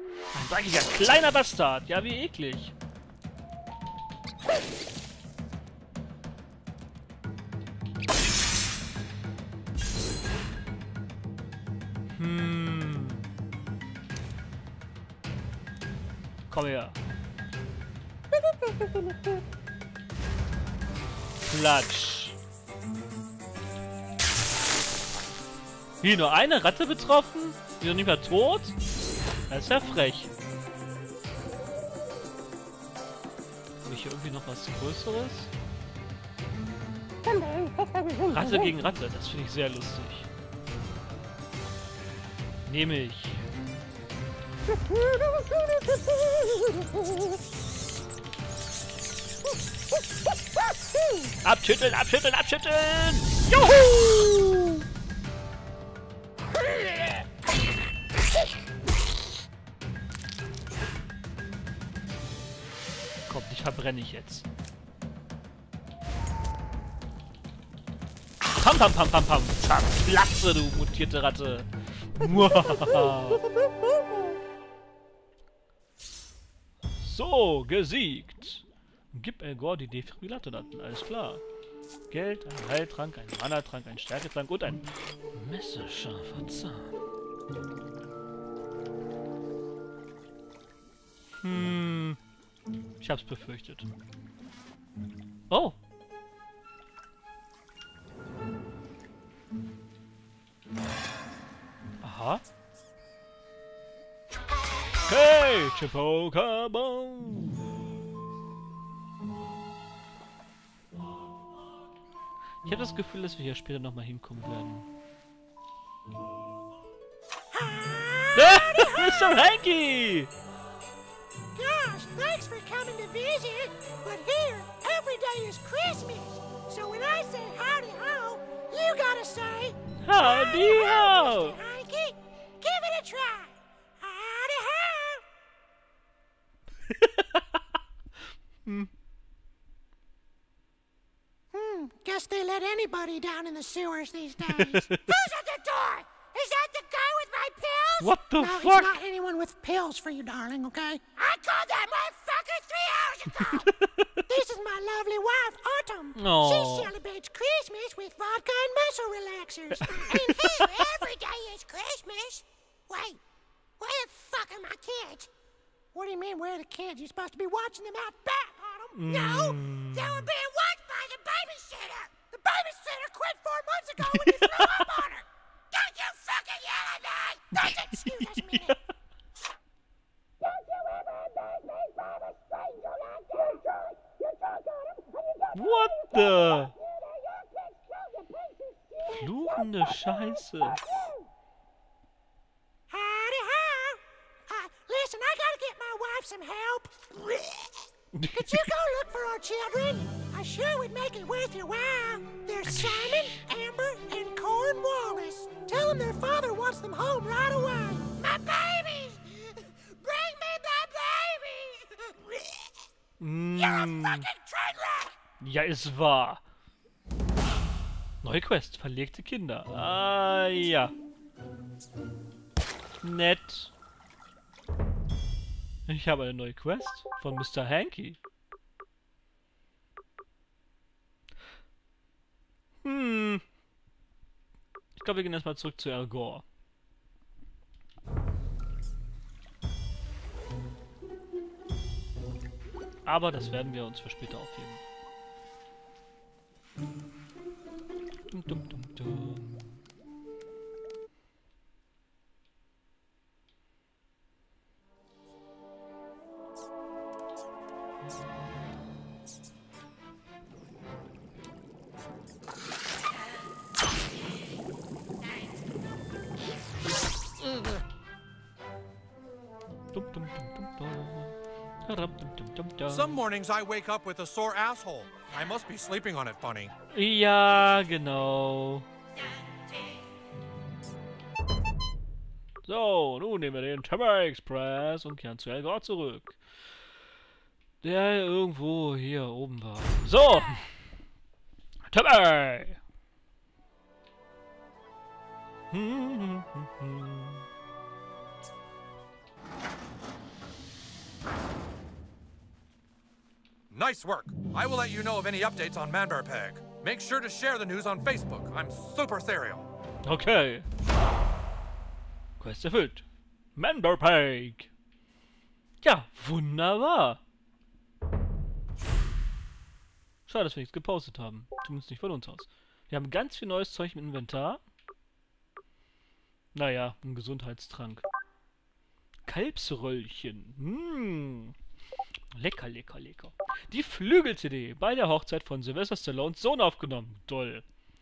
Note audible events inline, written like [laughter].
Ein dreckiger kleiner Bastard. Ja, wie eklig. Klatsch. Wie, nur eine Ratte betroffen? Die noch nicht mehr tot? Das ist ja frech. Habe ich hier irgendwie noch was Größeres? Ratte gegen Ratte, das finde ich sehr lustig. Nehme ich. [laughs] Abschütteln, abschütteln, abschütteln! Juhu! Komm, dich verbrenne ich jetzt. Pam, pam, pam, pam, pam. Zerplatze, du mutierte Ratte. [laughs] So, gesiegt. Gib El Gore die Defibrillatordaten, alles klar. Geld, ein Heiltrank, ein Mana-Trank, ein Stärketrank und ein messerscharfer Zahn. Hm. Ich hab's befürchtet. Oh. Aha. Hey, Chipokabon! Ich habe das Gefühl, dass wir hier später nochmal hinkommen werden. [laughs] Mr. Hanky! Gosh, thanks for coming to visit. But here, every day is Christmas. So when I say howdy ho, you gotta say, Howdy ho! Mr. Hanky. Give it a try. Howdy ho. [laughs] Hmm, guess they let anybody down in the sewers these [laughs] days. Who's at the door? Is that the guy with my pills? What the no, fuck? it's not anyone with pills for you, darling, okay? I called that motherfucker three hours ago. [laughs] this is my lovely wife, Autumn. Aw. She celebrates Christmas with vodka and muscle relaxers. and here, [laughs] every day is Christmas. Wait, where the fuck are my kids? What do you mean, where are the kids? You're supposed to be watching them out back, Autumn. No, they were hmm. being watched by the babysitter. Babysitter quit four months ago when you threw up on her. Don't you fucking yell at me! Don't excuse us a minute. You ever me from a stranger like you, Charlie. You talk on him, and you got What the? you know your kids killed the piece of shit. Fluchende Scheiße. Howdy ho! Uh, listen, I gotta get my wife some help. [laughs] Could you go look for our children? I sure would make it worth your while. Home right away. My babies! Bring me my babies! You're a Mm, fucking train wreck! ja, ist wahr. Neue Quest, verlegte Kinder. Ah, ja. Nett. Ich habe eine neue Quest von Mr. Hanky. Hm. Ich glaube, wir gehen erstmal zurück zu Al Gore. Aber das werden wir uns für später aufheben. Dum, dum, dum, dum. Dum, dum, dum, dum, dum. Some mornings I wake up with a sore asshole. I must be sleeping on it funny. Ja, genau. So, nun nehmen wir den Timber Express und kehren zu Elgor zurück. Der irgendwo hier oben war. So! Timber! Nice work. I will let you know of any updates on Manberpeg. Make sure to share the news on Facebook. I'm super serial. Okay. Quest erfüllt. Manberpeg. Ja, wunderbar. Schade, dass wir nichts gepostet haben. Zumindest nicht von uns aus. Wir haben ganz viel neues Zeug im Inventar. Naja, ein Gesundheitstrank. Kalbsröllchen. Hm. Lecker, lecker, lecker. Die Flügel-CD bei der Hochzeit von Sylvester Stallones Sohn aufgenommen. Toll.